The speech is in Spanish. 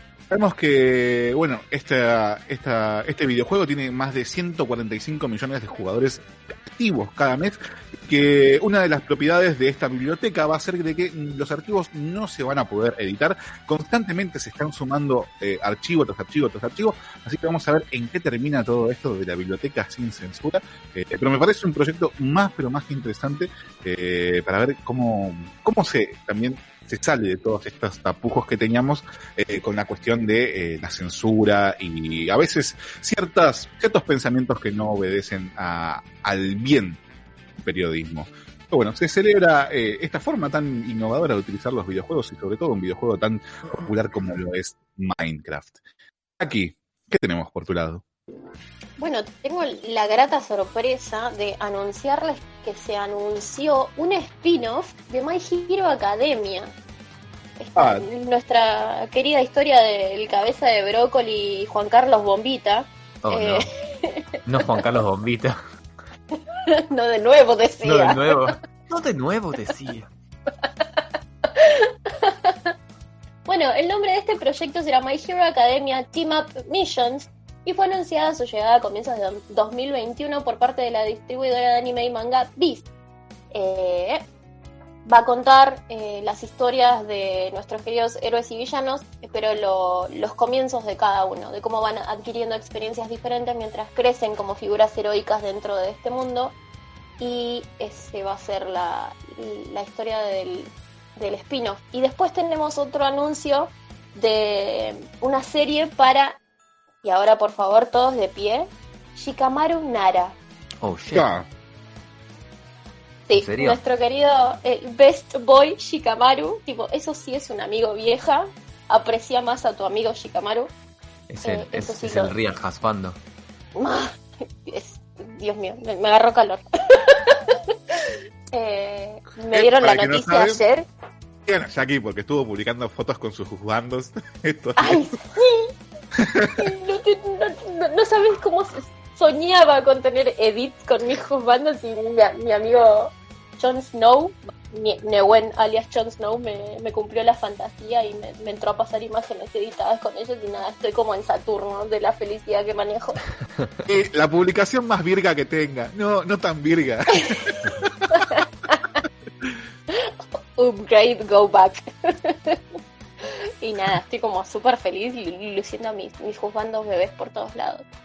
Sabemos que, bueno, esta, esta, este videojuego tiene más de 145 millones de jugadores activos cada mes, que una de las propiedades de esta biblioteca va a ser de que los archivos no se van a poder editar, constantemente se están sumando eh, archivo tras archivo tras archivo, así que vamos a ver en qué termina todo esto de la biblioteca sin censura, Eh, pero me parece un proyecto más pero más interesante eh, para ver cómo, cómo se también se sale de todos estos tapujos que teníamos eh, con la cuestión de eh, la censura y a veces ciertas, ciertos pensamientos que no obedecen a- al bien periodismo. Pero bueno, se celebra eh, esta forma tan innovadora de utilizar los videojuegos y sobre todo un videojuego tan popular como lo es Minecraft. Aquí, ¿qué tenemos por tu lado? Bueno, tengo la grata sorpresa de anunciarles que se anunció un spin-off de My Hero Academia. Esta- Ah. Nuestra querida historia del cabeza de brócoli Juan Carlos Bombita. Oh, Eh. no. No Juan Carlos Bombita. no de nuevo decía. No de nuevo. No de nuevo, decía. Bueno, el nombre de este proyecto será My Hero Academia Team Up Missions y fue anunciada su llegada a comienzos de 2021 por parte de la distribuidora de anime y manga Beast. Eh, va a contar eh, las historias de nuestros queridos héroes y villanos, pero lo- los comienzos de cada uno, de cómo van adquiriendo experiencias diferentes mientras crecen como figuras heroicas dentro de este mundo. Y ese va a ser la, la historia del, del spin-off. Y después tenemos otro anuncio de una serie para, y ahora por favor todos de pie, Shikamaru Nara. Oh, shit. Sí, nuestro querido eh, Best Boy Shikamaru, tipo, eso sí es un amigo vieja, aprecia más a tu amigo Shikamaru. Es el, Eh, es, eso sí es lo- el Real Jaspando. Ah, es- Dios mío, me, me agarró calor. Eh, me Eh, dieron la no noticia ayer. bueno, ya aquí, porque estuvo publicando fotos con sus bandos. Esto Ay, sí. No, sabes cómo se soñaba con tener edits con mis bandos y mi, mi amigo Jon Snow, mi- Newen alias Jon Snow, me, me cumplió la fantasía y me, me entró a pasar imágenes editadas con ellos y nada, estoy como en Saturno de la felicidad que manejo. Eh, la publicación más virga que tenga. No, no tan virga. Upgrade, go back. y nada, estoy como súper feliz y luciendo a mis, mis juzgandos bebés por todos lados.